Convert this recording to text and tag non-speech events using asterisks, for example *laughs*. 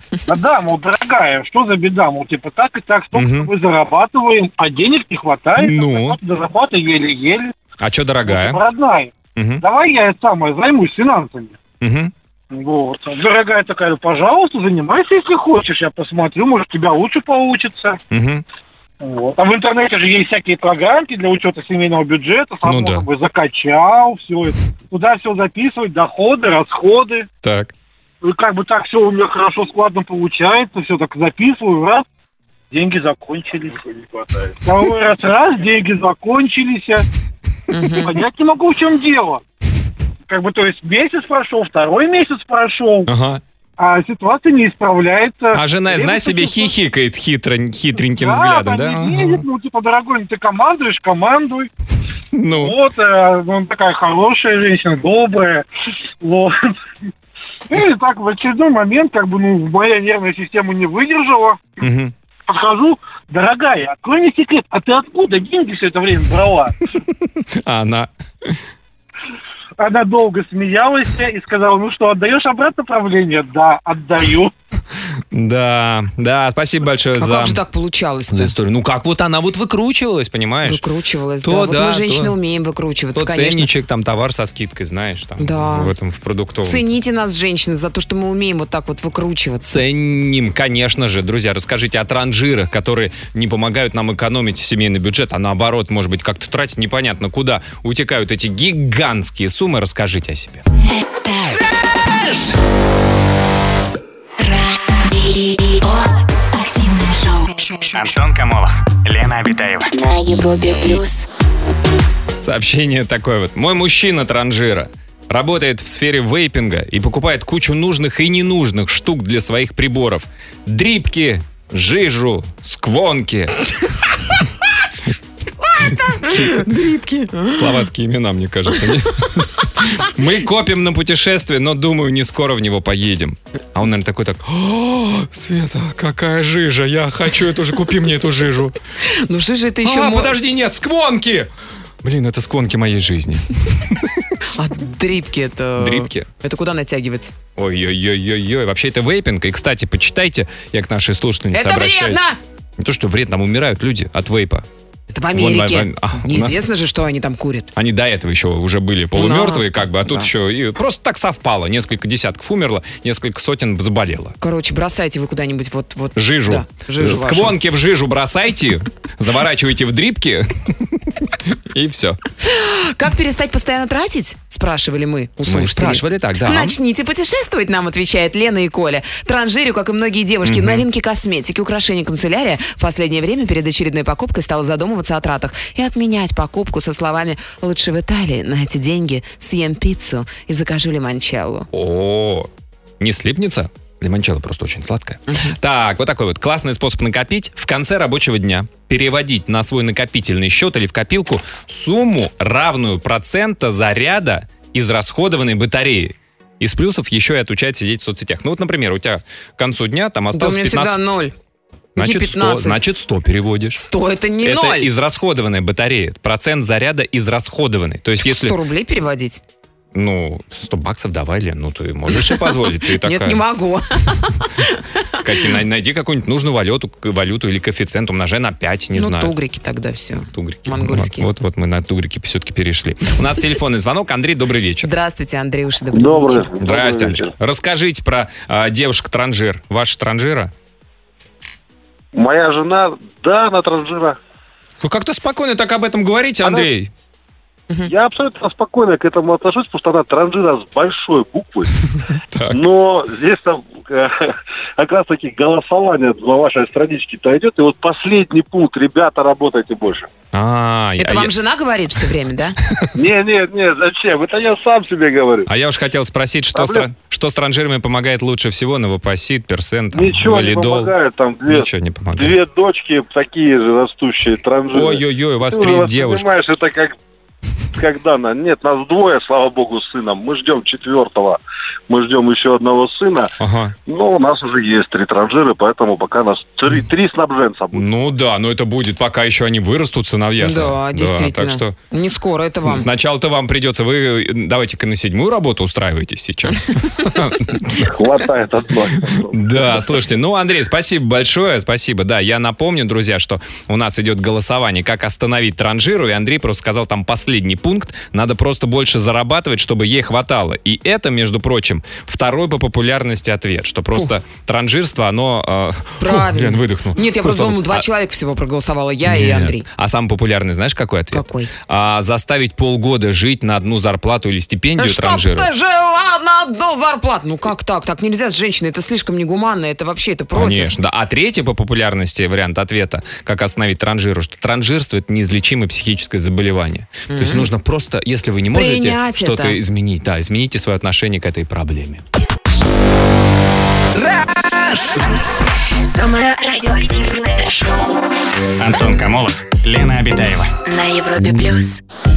А Да, мол, дорогая, что за беда? Мол, типа так и так столько Мгм. мы зарабатываем, а денег не хватает. Ну. а зарплата до зарплаты еле-еле. А что, Ну, дорогая? типа, родная, Мгм, давай я это самое займусь финансами. мгм. Вот. Дорогая такая, «Ну, пожалуйста, занимайся, если хочешь. Я посмотрю, может, у тебя лучше получится. Мгм. Вот. А в интернете же есть всякие программки для учета семейного бюджета. Сам Ну ну, да. собой закачал, все это. Туда все записывать, доходы, расходы. Так. Ну, и как бы так все у меня хорошо, складно получается, все так записываю, раз, деньги закончились. Второй раз, раз, деньги закончились. Ну, Мгм. Понять не могу, в чем дело. Как бы, то есть, месяц прошел, второй месяц прошел, Ага. а ситуация не исправляется. А жена, Время знай себе, чувствую- хихикает хитрон- хитреньким Да, взглядом, да? там не видит, Ага. ну, типа, дорогой, ну, ты командуешь, командуй. Ну, Вот, э, ну, такая хорошая женщина, добрая. Вот. Ну, и так в очередной момент, как бы, ну, моя нервная система не выдержала. мгм. подхожу, дорогая, открой мне секрет, а ты откуда деньги все это время брала? А она... Она долго смеялась и сказала, ну что, отдаешь обратно правление? Да, отдаю. Да, да, спасибо большое А за... как же так получалось? за историю. Ну как вот она вот выкручивалась, понимаешь? Выкручивалась, То да. Вот да, мы, женщины, то- умеем выкручиваться, Тот конечно. ценничек, там товар со скидкой, знаешь, там Да. в этом в продуктовом. Цените нас, женщины, за то, что мы умеем вот так вот выкручиваться. Ценим, конечно же, друзья, расскажите о транжирах, которые не помогают нам экономить семейный бюджет, а наоборот, может быть, как-то тратить непонятно куда. Утекают эти гигантские суммы, расскажите о себе. Это радио. Активное шоу Антон Камолов, Лена Обитаева. на Европе плюс. Сообщение такое вот. Мой мужчина транжира. Работает в сфере вейпинга и покупает кучу нужных и ненужных штук для своих приборов. Дрипки, жижу, сквонки. Дрипки. Словацкие имена, мне кажется. не? Мы копим на путешествие, но, думаю, не скоро в него поедем. А он, наверное, такой так, «О, Света, какая жижа, я хочу эту же, купи мне эту жижу. Ну что же это еще... А, мо- подожди, нет, сквонки! Блин, это сквонки моей жизни. А дрипки это... э, Дрипки. Это куда натягивать? Ой-ой-ой-ой-ой. Вообще, это вейпинг. И, кстати, почитайте, я к нашей слушательнице это обращаюсь. вредно! Не то, что вред, там умирают люди от вейпа. Это в Америке. Вон, вон, вон. А, у нас- Неизвестно же, что они там курят. Они до этого еще уже были полумертвые, У нас как бы, а тут Ну, да. еще и просто так совпало. Несколько десятков умерло, несколько сотен заболело. Короче, бросайте вы куда-нибудь вот... вот Жижу. Да, жижу вашу. *laughs* Сквонки в жижу бросайте, заворачивайте в дрипки *laughs* И все. Как перестать постоянно тратить? Спрашивали мы у Мы слушателей. спрашивали так, да. Начните путешествовать, нам отвечает Лена и Коля. Транжирю, как и многие девушки, новинки косметики, украшения канцелярия. В последнее время перед очередной покупкой стала задумываться о тратах и отменять покупку со словами «Лучше в Италии на эти деньги съем пиццу и закажу лимончеллу». О, не слипнется? Лимончелло просто очень сладкое. Так, вот такой вот классный способ накопить. В конце рабочего дня переводить на свой накопительный счет или в копилку сумму, равную процента заряда израсходованной батареи. Из плюсов еще и отучать сидеть в соцсетях. Ну вот, например, у тебя к концу дня там Да у осталось меня 15... всегда ноль. значит, 100, 15. значит 100 переводишь. Сто это не Это ноль. израсходованная батарея. Процент заряда израсходованный. То есть если, 100 рублей переводить? ну, 100 баксов давай, Лен, ну ты можешь себе позволить. Ты такая... Нет, не могу. Как- най- найди какую-нибудь нужную валюту, к- валюту или коэффициент, умножай на 5, *laughs* не ну, знаю. тугрики тогда все. Тугрики. Монгольские. Вот, вот мы на тугрики все-таки перешли. У нас телефонный звонок. Андрей, добрый вечер. Здравствуйте, Андрюша, добрый, Добрый. вечер. Здрасте, Андрей. Расскажите про а, девушек транжир. Ваша транжира? Моя жена, да, она транжира. Вы как-то спокойно так об этом говорите, Андрей. Я абсолютно спокойно к этому отношусь, потому что она транжира с большой буквы. *laughs* Так. Но здесь там э, *laughs* как раз таки голосование на вашей страничке-то идет. И вот последний пункт, ребята, работайте больше. А, я- Это я- вам жена говорит все время, да? Не, не, не, зачем? Это я сам себе говорю. а я уж хотел спросить, что, Проблем- стра- что с транжирами помогает лучше всего? Новопосит, персент, Ничего не валидол? помогает, там две, Ничего не помогает. две дочки такие же растущие, транжиры. Ой-ой-ой, у вас Ты три уже девушки. Понимаешь, это как когда на нет, нас двое, слава богу, с сыном. Мы ждем четвертого, мы ждем еще одного сына. Ага. Но у нас уже есть три транжиры, поэтому пока нас три, три снабженца будет. Ну да, но это будет, пока еще они вырастут, сыновья. Да, действительно. так что Не скоро это с- вам. сначала-то вам придется, вы э, давайте-ка на седьмую работу *laughs* устраивайтесь сейчас. Хватает одной. Да, слушайте, ну, Андрей, спасибо большое, спасибо. Да, я напомню, друзья, что у нас идет голосование, как остановить транжиру, и Андрей просто сказал там последний пункт, надо просто больше зарабатывать, чтобы ей хватало. И это, между прочим, второй по популярности ответ, что просто транжирство, оно... э, фу, Правильно. блин, выдохнул. Нет, я просто Выдохнул. думал, два А, человека всего проголосовало, я и Нет. Андрей. А самый популярный, знаешь, какой ответ? Какой? А, заставить полгода жить на одну зарплату или стипендию Э, Чтоб транжиру. ты жила на одну зарплату. Ну как так? Так нельзя с женщиной, это слишком негуманно, это вообще, это против. Конечно, да. А третий по популярности вариант ответа, как остановить транжиру, что транжирство это неизлечимое психическое заболевание. То есть нужно просто, если вы не можете Принять что-то это. изменить, да, измените свое отношение к этой проблеме. Самое радиоактивное шоу Антон Камолов, Лена Обитаева. на Европе плюс.